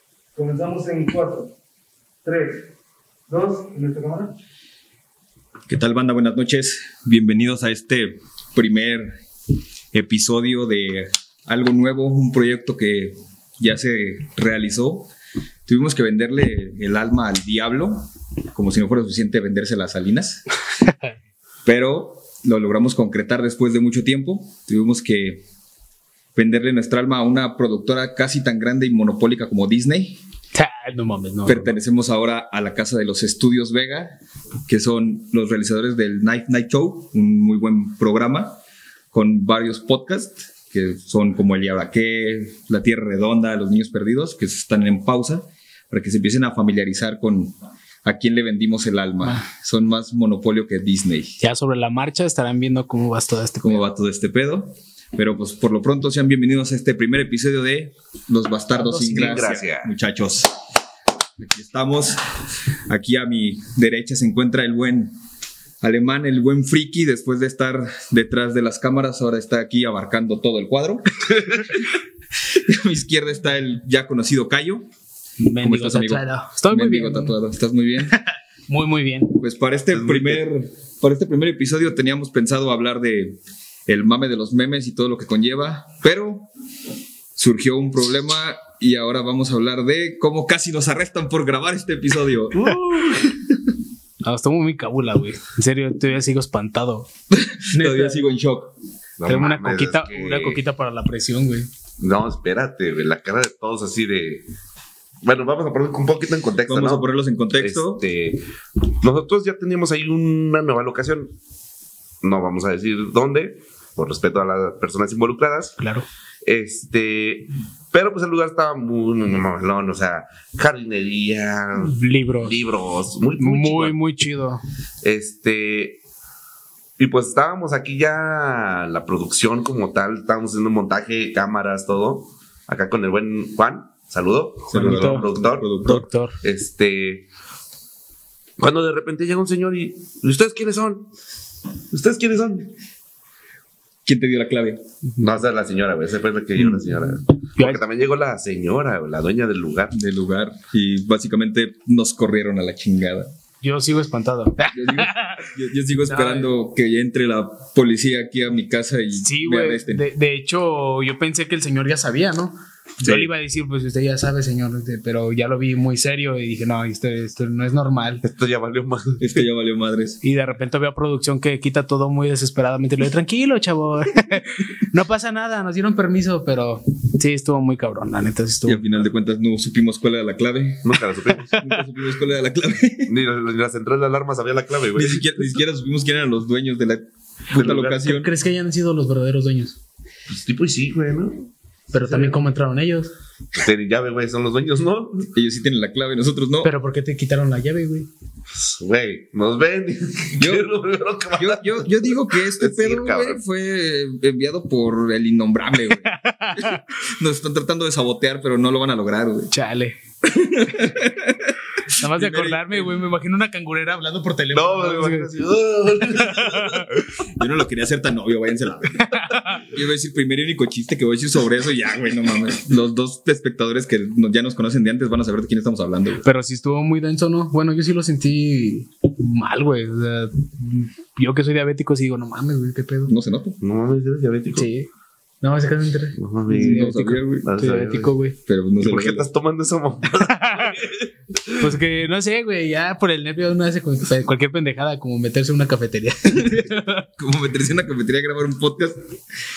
comenzamos en 4, 3, 2, en nuestra cámara. ¿Qué tal, banda? Buenas noches. Bienvenidos a este primer episodio de algo nuevo, un proyecto que ya se realizó. Tuvimos que venderle el alma al diablo, como si no fuera suficiente venderse las salinas, pero lo logramos concretar después de mucho tiempo. Tuvimos que venderle nuestra alma a una productora casi tan grande y monopólica como Disney. No mames, no. Pertenecemos ahora a la casa de los estudios Vega, que son los realizadores del Night Night Show, un muy buen programa con varios podcasts que son como El y ahora qué, La Tierra Redonda, Los Niños Perdidos, que están en pausa para que se empiecen a familiarizar con a quién le vendimos el alma. Ah. Son más monopolio que Disney. Ya sobre la marcha estarán viendo cómo va todo este. Cómo va todo este pedo. Pero pues por lo pronto sean bienvenidos a este primer episodio de Los Bastardos sin gracia, muchachos. Aquí estamos. Aquí a mi derecha se encuentra el buen alemán, el buen friki. Después de estar detrás de las cámaras, ahora está aquí abarcando todo el cuadro. a mi izquierda está el ya conocido Cayo. Mendigo estás, amigo? tatuado. Estoy muy Mendigo bien. tatuado. Estás muy bien. Muy, muy bien. Pues para este primer para este primer episodio teníamos pensado hablar de el mame de los memes y todo lo que conlleva, pero surgió un problema y ahora vamos a hablar de cómo casi nos arrestan por grabar este episodio. Uh. No, estoy muy cabula, güey. En serio, todavía sigo espantado. Todavía Neta. sigo en shock. No Tengo una mames, coquita, es que- una coquita para la presión, güey. No, espérate, güey, la cara de todos así de. Bueno, vamos a poner un poquito en contexto. Vamos ¿no? a ponerlos en contexto. Este, nosotros ya teníamos ahí una nueva locación. No vamos a decir dónde, por respeto a las personas involucradas. Claro. Este, pero pues el lugar estaba muy mamalón, o sea, jardinería, Libro. libros, muy, Ah. muy, Muy, chingón. muy chido. Este. Y pues estábamos aquí ya la producción como tal, estábamos haciendo montaje, cámaras, todo. Acá con el buen Juan, saludo. Saludos, Productor. productor. productor. Doctor. Este. Cuando de repente llega un señor y. ¿y ¿Ustedes quiénes son? ¿Ustedes quiénes son? ¿Quién te dio la clave? No, esa es la señora, güey. Esa fue la que llegó la señora. Porque también llegó la señora, güey, la dueña del lugar. Del lugar. Y básicamente nos corrieron a la chingada. Yo sigo espantado. Ah, Yo digo- Yo, yo sigo esperando que ya entre la policía aquí a mi casa y este. Sí, me güey. este. arresten. De, de hecho, yo pensé que el señor ya sabía, ¿no? Yo Sí. le iba a decir, pues usted ya sabe, señor, este, pero ya lo vi muy serio y dije, no, esto, esto no es normal. Esto ya valió más. Esto Este ya valió madres. Y de repente veo a producción que quita todo muy desesperadamente. y Le digo, tranquilo, chavo. no pasa nada, nos dieron permiso, pero sí, estuvo muy cabrón, la neta. sí Y Estuvo... al final de cuentas no supimos cuál era la clave. Nunca la supimos. Nunca supimos cuál era la clave. Ni la, ni la central de alarma sabía la clave, güey. Ni siquiera, ni siquiera supimos quién eran los dueños de la puta lugar. locación. ¿Crees que hayan sido los verdaderos dueños? Pues tipo, y sí, güey, ¿no? Pero también cómo entraron ellos. Tienen llave, güey, son los dueños, ¿no? Ellos sí tienen la clave, nosotros no. Pero ¿por qué te quitaron la llave, güey? Güey, nos ven. Yo- ¿Qué es lo primero que van yo, a- yo, yo digo que este Sí, pedo güey, cabrón. fue enviado por el innombrable. güey. Nos están tratando de sabotear, pero no lo van a lograr. güey. Chale. Nada más de Primero y- acordarme, güey, me imagino una cangurera hablando por teléfono. No, me güey. imagino así, "Oh". Yo no lo quería hacer tan obvio, váyanse a la verga. Yo voy a decir primero y único chiste que voy a decir sobre eso y ya, güey, no mames. Los dos espectadores que no- ya nos conocen de antes van a saber de quién estamos hablando. güey. Pero sí estuvo muy denso, ¿no? Bueno, yo sí lo sentí mal, güey. O sea, yo que soy diabético, sí digo, no mames, güey, qué pedo. No se nota. No mames, eres diabético. Sí. No, más acá me enteré. No mames. Sí, No sabía, güey. No Soy sabía, diabético, güey. güey. Pero no ¿Y se ¿Por le qué ve la- estás tomando esa mamada? Pues que no sé, güey, ya por el nervio uno hace cu- cualquier pendejada como meterse en una cafetería. como meterse en una cafetería a grabar un podcast